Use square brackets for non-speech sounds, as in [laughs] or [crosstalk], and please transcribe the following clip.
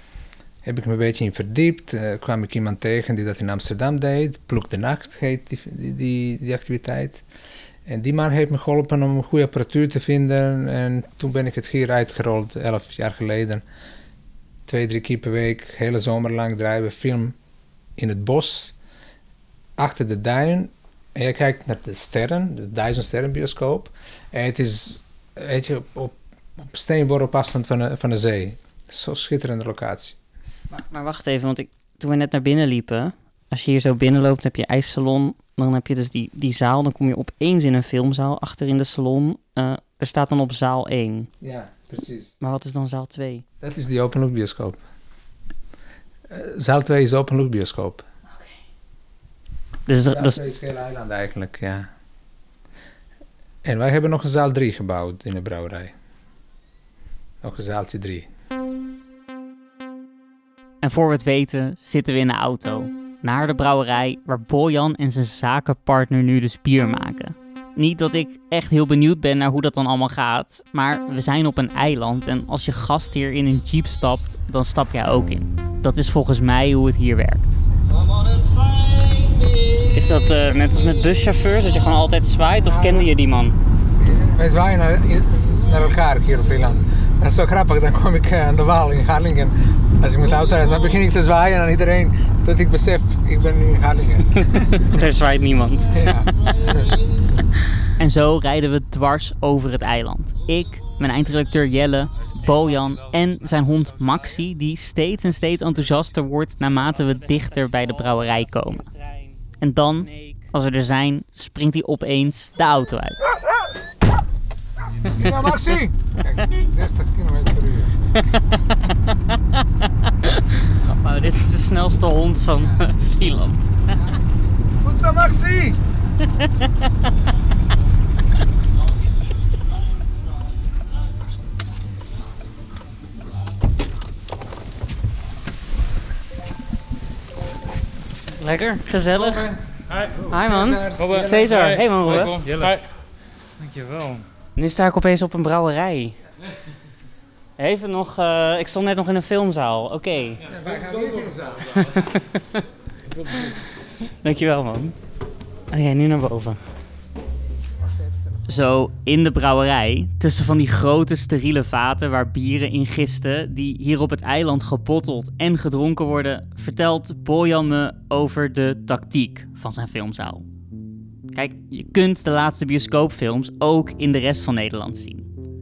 heb ik me een beetje in verdiept. kwam ik iemand tegen die dat in Amsterdam deed. Ploeg de Nacht heet die, die, die activiteit. En die man heeft me geholpen om een goede apparatuur te vinden. En toen ben ik het hier uitgerold, elf jaar geleden. Twee, drie keer per week, hele zomer lang draaien we film in het bos, achter de duin. En je kijkt naar de sterren, de duizend sterren bioscoop. En het is, weet je, op, op, op steenworp afstand van de, van de zee. Zo'n schitterende locatie. Maar, maar, wacht even, want ik, toen we net naar binnen liepen, als je hier zo binnenloopt, heb je ijssalon, dan heb je dus die, die zaal. Dan kom je opeens in een filmzaal achter in de salon. Uh, Er staat dan op zaal 1. Ja, precies. Maar wat is dan zaal 2? Dat is die openluchtbioscoop. Uh, zaal 2 is openluchtbioscoop. Dus, Zaal dus 2 is heel eiland eigenlijk, ja. En wij hebben nog een zaal 3 gebouwd in de brouwerij. Nog een zaaltje 3. En voor we het weten zitten we in de auto. Naar de brouwerij waar Bojan en zijn zakenpartner nu dus bier maken. Niet dat ik echt heel benieuwd ben naar hoe dat dan allemaal gaat. Maar we zijn op een eiland en als je gast hier in een jeep stapt, dan stap jij ook in. Dat is volgens mij hoe het hier werkt. Is dat eh, net als met buschauffeurs, dat je gewoon altijd zwaait? Of kende je die man? Wij zwaaien naar, naar elkaar hier op Vlieland. Dat is zo grappig, dan kom ik eh, aan de Waal in Harlingen. Als ik met de auto rijd, dan begin ik te zwaaien aan iedereen. Tot ik besef, ik ben nu in Harlingen. [laughs] Daar zwaait niemand. Ja. [laughs] [laughs] En zo rijden we dwars over het eiland. Ik, mijn eindredacteur Jelle, Bojan en zijn hond Maxi, die steeds en steeds enthousiaster wordt naarmate we dichter bij de brouwerij komen. En dan, als we er zijn, springt hij opeens de auto uit. Ja, Maxi! Kijk, 60 km per uur. [laughs] Dit is de snelste hond van eh, Vlieland. Goed zo, Maxi! [laughs] Lekker, gezellig. Hi. Hi man. Cesar. Cesar. Hey man, Robbe. Jelle. Dankjewel. Nu sta ik opeens op een brouwerij. Even nog, eh, ik stond net nog in een filmzaal. Oké, Wij gaan weer filmzaal. [laughs] dankjewel man. Oké, nu naar boven. Zo in de brouwerij, tussen van die grote steriele vaten waar bieren in gisten, die hier op het eiland gebotteld en gedronken worden, vertelt Bojan me over de tactiek van zijn filmzaal. Kijk, je kunt de laatste bioscoopfilms ook in de rest van Nederland zien.